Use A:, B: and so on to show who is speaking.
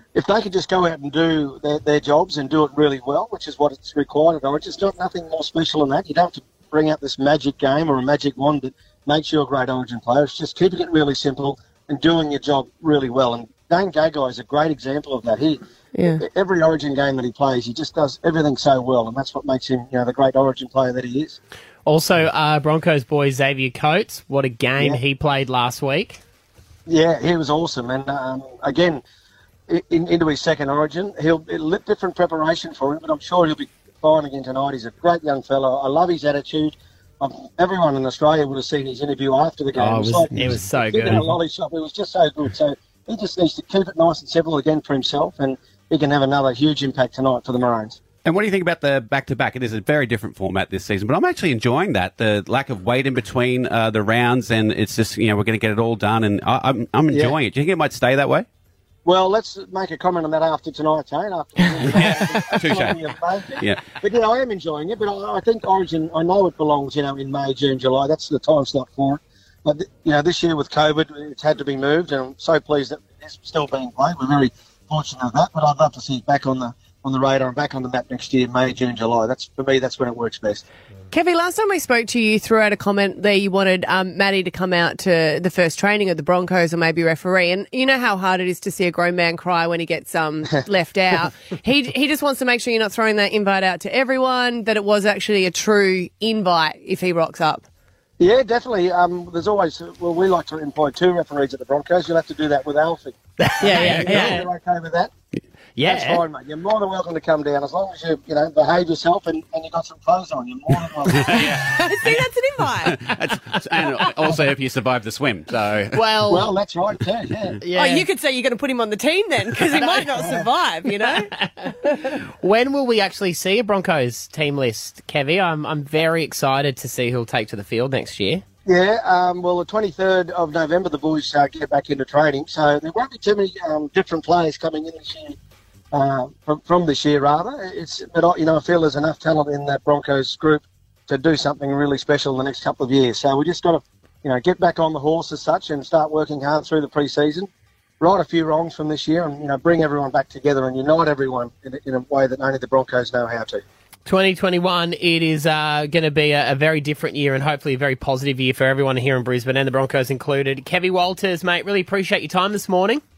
A: if they could just go out and do their, their jobs and do it really well, which is what it's required of Orange. It's not nothing more special than that. You don't have to bring out this magic game or a magic wand that makes you a great Origin player. It's just keeping it really simple and doing your job really well. And Dane Gagai is a great example of that. He
B: Yeah.
A: Every Origin game that he plays, he just does everything so well, and that's what makes him, you know, the great Origin player that he is.
C: Also, uh, Broncos boy Xavier Coates, what a game he played last week.
A: Yeah, he was awesome. And um, again, i- in, into his second origin, he'll a little different preparation for him, but I'm sure he'll be fine again tonight. He's a great young fellow. I love his attitude. Um, everyone in Australia would have seen his interview after the game.
C: Oh, it was,
A: like-
C: it was so
A: Give it a
C: good.
A: lolly shop. It was just so good. So he just needs to keep it nice and simple again for himself, and he can have another huge impact tonight for the Maroons.
D: And what do you think about the back to back? It is a very different format this season, but I'm actually enjoying that. The lack of wait in between uh, the rounds, and it's just, you know, we're going to get it all done, and I, I'm, I'm enjoying it. Do you think it might stay that way?
A: Well, let's make a comment on that after tonight, Tane. After
D: Touche. Yeah.
A: But yeah, I am enjoying it. But I, I think Origin, I know it belongs, you know, in May, June, July. That's the time slot for it. But th- you know, this year with COVID, it's had to be moved, and I'm so pleased that it's still being played. We're very fortunate of that. But I'd love to see it back on the on the radar and back on the map next year, May, June, July. That's for me. That's when it works best.
B: Kevy, last time we spoke to you, you threw out a comment there you wanted um, Maddie to come out to the first training of the Broncos or maybe referee. And you know how hard it is to see a grown man cry when he gets um, left out. He he just wants to make sure you're not throwing that invite out to everyone, that it was actually a true invite if he rocks up.
A: Yeah, definitely. Um, there's always well, we like to employ two referees at the Broncos. You'll have to do that with Alfie.
C: Yeah, yeah, yeah.
A: You're okay with that? That's
C: yeah.
A: fine, mate. You're more than welcome to come down as long as you, you know, behave yourself and, and you've got some clothes on. You're more than welcome.
B: See, that's an invite.
D: That's, and also, if you survive the swim. So,
B: Well,
A: well, that's right, too. Yeah.
B: oh, you could say you're going to put him on the team then because he might not survive, you know?
C: When will we actually see a Broncos team list, Kevy? I'm, I'm very excited to see who'll take to the field next year.
A: Yeah, um, well, the 23rd of November, the boys uh, get back into training, so there won't be too many um, different players coming in this year, uh, from, from this year, rather. It's, but, I, you know, I feel there's enough talent in that Broncos group to do something really special in the next couple of years. So we just got to, you know, get back on the horse as such and start working hard through the pre-season, right a few wrongs from this year and, you know, bring everyone back together and unite everyone in a, in a way that only the Broncos know how to.
C: 2021, it is uh, going to be a, a very different year and hopefully a very positive year for everyone here in Brisbane and the Broncos included. Kevy Walters, mate, really appreciate your time this morning.